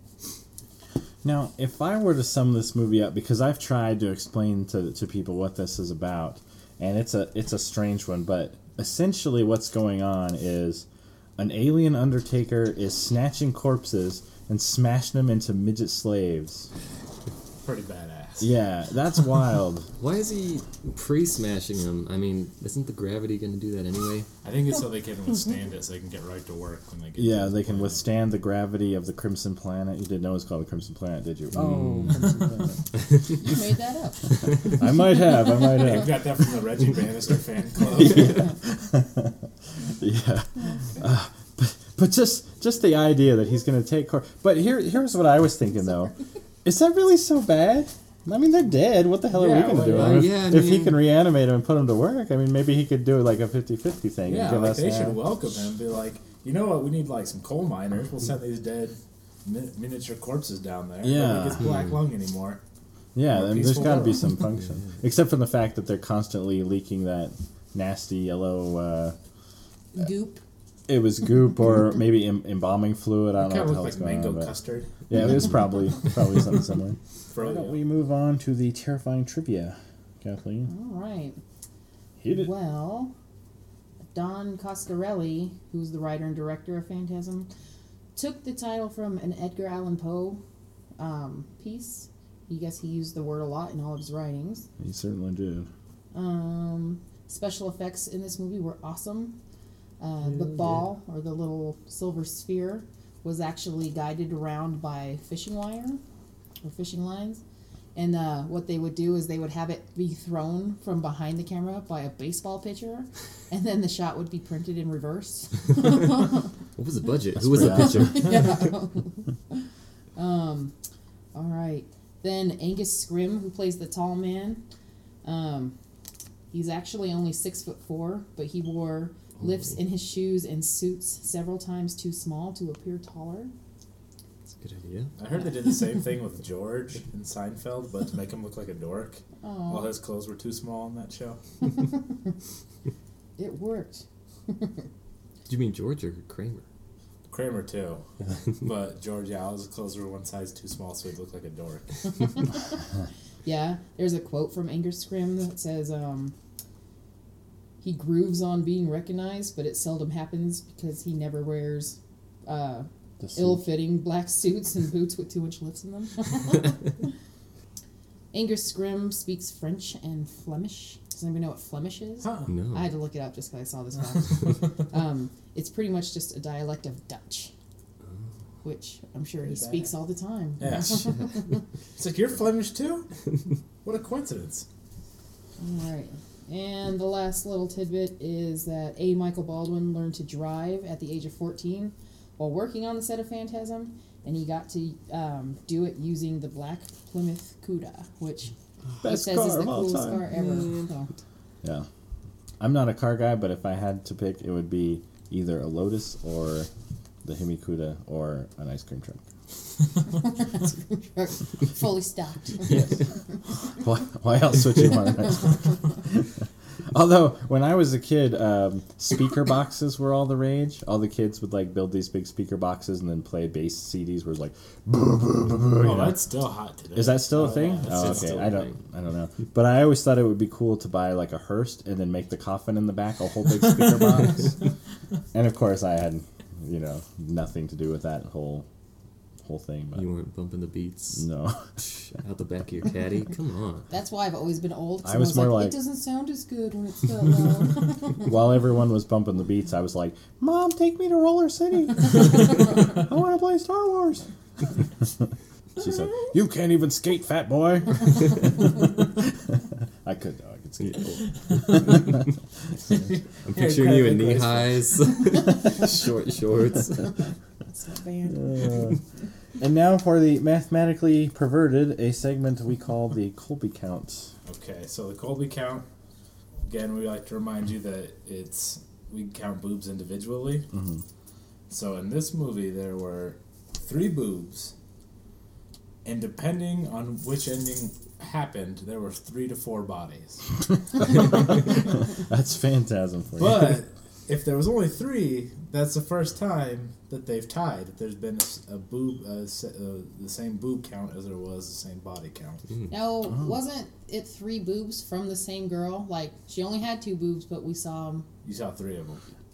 Now, if I were to sum this movie up, because I've tried to explain to, to people what this is about, and it's a it's a strange one, but essentially what's going on is an alien undertaker is snatching corpses and smashing them into midget slaves. Pretty badass. Yeah, that's wild. Why is he pre-smashing him? I mean, isn't the gravity going to do that anyway? I think it's so they can withstand it, so they can get right to work when they get. yeah, they can withstand the gravity of the Crimson Planet. You didn't know it was called the Crimson Planet, did you? Oh, You made that up. I might have. I might have. I've got that from the Reggie Bannister fan club. yeah. Uh, but, but just just the idea that he's going to take court. But here here's what I was thinking though. Is that really so bad? I mean, they're dead. What the hell are Yeah, we going to well, do? uh, I mean, if, yeah, I if he mean- can reanimate him and put him to work, I mean, maybe he could do like a 50-50 thing Yeah, and give like us they that. should welcome him. Be like, you know what? We need like some coal miners. We'll send these dead mi- miniature corpses down there. Yeah. nobody gets black lung anymore. Yeah, More and there's peaceful got to be world. some function, except for the fact that they're constantly leaking that nasty yellow. Uh, Goop. it was goop or maybe em- embalming fluid. I don't Kind know what of the look hell was like going mango on. but- custard. Yeah, it was probably probably something similar. Why Froyo. don't we move on to the terrifying trivia, Kathleen? All right. Hit it. Well, Don Coscarelli, who's the writer and director of Phantasm, took the title from an Edgar Allan Poe um, piece. You guess he used the word a lot in all of his writings. He certainly did. Um, special effects in this movie were awesome. Uh, the ball or the little silver sphere was actually guided around by fishing wire or fishing lines. And uh, what they would do is they would have it be thrown from behind the camera by a baseball pitcher, and then the shot would be printed in reverse. What was the budget? Who was the pretty pitcher? um, all right. Then Angus Scrim, who plays the tall man, um, he's actually only six foot four, but he wore lifts in his shoes and suits several times too small to appear taller. That's a good idea. I heard they did the same thing with George in Seinfeld, but to make him look like a dork. Oh, All his clothes were too small in that show. it worked. Did you mean George or Kramer? Kramer too, but George yeah, all his clothes were one size too small, so he looked like a dork. Yeah, there's a quote from Angus Scrim that says, um, "He grooves on being recognized, but it seldom happens because he never wears uh, The suit. ill-fitting black suits and boots with too much lifts in them." Angus Scrim speaks French and Flemish. Does anybody know what Flemish is? Huh. No. I had to look it up just because I saw this fact. um, it's pretty much just a dialect of Dutch, which I'm sure he Pretty speaks all the time. Yeah. it's like you're Flemish too. What a coincidence. All right. And the last little tidbit is that A. Michael Baldwin learned to drive at the age of 14 while working on the set of Phantasm, and he got to um, do it using the black Plymouth Cuda, which he Best says is car the of all coolest time. car ever. Mm. Oh. So, Yeah. I'm not a car guy, but if I had to pick, it would be either a Lotus or the Himikuda or an ice cream truck. fully stocked. Why, why else would you want an ice cream truck? Although when I was a kid, um, speaker boxes were all the rage. All the kids would like build these big speaker boxes and then play bass CDs. Where it's like, "Boo, boo, boo, boo," you Oh, know? that's still hot today. Is that still a thing? yeah, oh, it's okay. still a I thing. don't. I don't know. But I always thought it would be cool to buy like a Hearst and then make the coffin in the back a whole big speaker box. And of course, I had, you know, nothing to do with that whole, whole thing. But You weren't bumping the beats no, out the back of your caddy. Come on. That's why I've always been old. 'cause I was someone's more like, like- it doesn't sound as good when it's that low. while everyone was bumping the beats, I was like, "Mom, take me to Roller City. I want to play Star Wars." she said, "You can't even skate, fat boy." I could. though. I could skate. I'm Hey, picturing you perfect in knee race. highs, short shorts. That's not bad. Uh, and now for the mathematically perverted, a segment we call the Colby count. Okay, so the Colby count. Again, we like to remind you that it's we count boobs individually. So in this movie, there were three boobs, and depending on which ending happened, there were three to four bodies. That's phantasm for you. But if there was only three, that's the first time that they've tied. That there's been a s- a, boob, a, s- uh the same boob count as there was the same body count. Now, Oh. wasn't it three boobs from the same girl? Like she only had two boobs, but we saw 'em- You saw three of them.